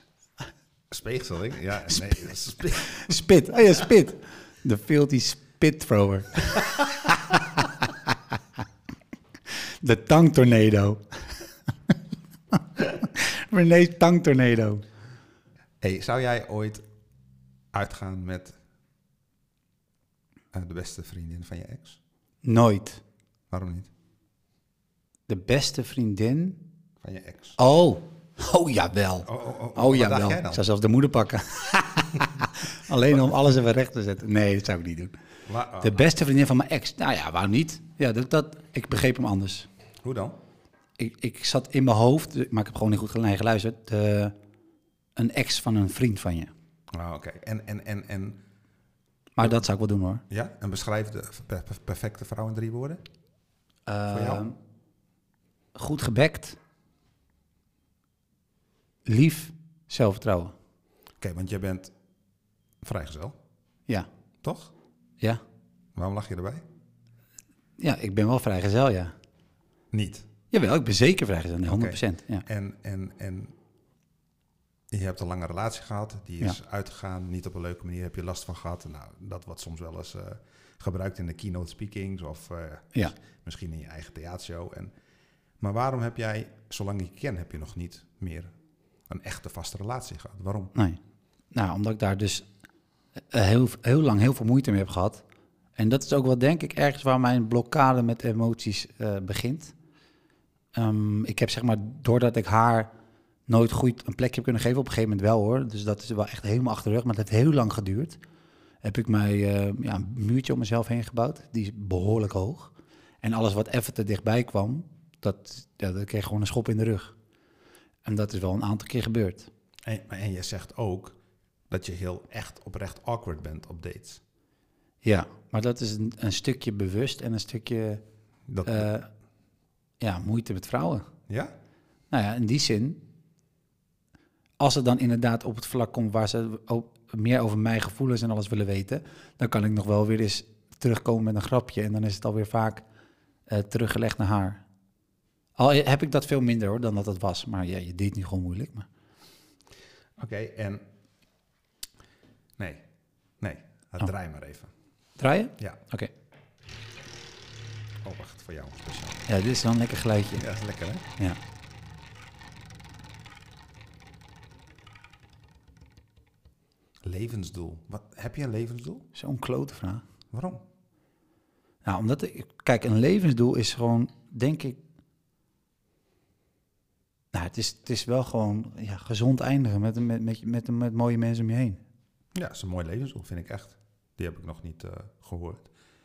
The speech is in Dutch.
Speegsel, ik? Ja, nee. spe- Spit, oh ja, spit. De filthy spit thrower. De tangtornado. René tangtornado. hey, zou jij ooit uitgaan met eh, de beste vriendin van je ex? Nooit. Waarom niet? De beste vriendin. Van je ex. Oh, oh jawel. Oh, oh, oh. Oh Wat jawel. dacht jij Ik dan? zou zelfs de moeder pakken. Alleen om alles even recht te zetten. Nee, dat zou ik niet doen. Wa- De beste vriendin van mijn ex. Nou ja, waarom niet? Ja, dat, dat, ik begreep hem anders. Hoe dan? Ik, ik zat in mijn hoofd, maar ik heb gewoon niet goed gelu- geluisterd. de- een ex van een vriend van je. Ah, oké. En, en, en, en, Maar dat zou ik wel doen hoor. ja? en beschrijf de per- per- perfecte vrouw in drie woorden. Eh, jou? goed gebekt. Lief. Zelfvertrouwen. Oké, want jij bent vrijgezel, Ja. toch? Ja. Waarom lach je erbij? Ja, ik ben wel vrijgezel, ja. Niet. Jawel, ik ben zeker vrijgezel, nee, 100%. Ja. En, en, en je hebt een lange relatie gehad, die is uitgegaan, niet op een leuke manier, heb je last van gehad. Nou, dat wordt soms wel eens eh, gebruikt in de keynote speakings of eh, Ja. misschien in je eigen theatershow. En, maar waarom heb jij, zolang ik je ken, heb je nog niet meer een echte vaste relatie gehad? Waarom? Nee. Nou, omdat ik daar dus eh, heel, heel lang heel veel moeite mee heb gehad. En dat is ook wel, denk ik, ergens waar mijn blokkade met emoties eh, begint. Ehm, ik heb zeg maar, doordat ik haar nooit goed een plekje heb kunnen geven, op een gegeven moment wel hoor. Dus dat is wel echt helemaal achter de rug, maar dat heeft heel lang geduurd. Heb ik mij eh, ja, een muurtje om mezelf heen gebouwd. Die is behoorlijk hoog. En alles wat even te dichtbij kwam, dat, ja, dat kreeg gewoon een schop in de rug. En dat is wel een aantal keer gebeurd. En, maar- en je zegt ook dat je heel echt oprecht awkward bent op dates. Ja, maar dat is een, een stukje bewust en een stukje Dat, eh, ja, moeite met vrouwen. Ja? Nou ja, in die zin, als het dan inderdaad op het vlak komt waar ze ook meer over mijn gevoelens en alles willen weten, dan kan ik nog wel weer eens terugkomen met een grapje. En dan is het alweer vaak eh, teruggelegd naar haar. Al heb ik dat veel minder hoor dan dat het was. Maar ja, je deed nu gewoon moeilijk. Maar Oké, en... Nee. Nee. Oh. Draai maar even. draaien? Ja. Oké. Oh, wacht. Voor jou een speciaal. Ja, dit is wel een lekker geluidje. Ja, dat is lekker, hè? Ja. Levensdoel. Wat, heb je een levensdoel? Zo'n klote vraag. Waarom? Nou, omdat ik, kijk, een levensdoel is gewoon, denk ik. Nou, het is, het is wel gewoon ja, gezond eindigen met, met, met, met, met mooie mensen om je heen. Ja, dat is een mooi levensdoel, vind ik echt. Die heb ik nog niet eh, gehoord.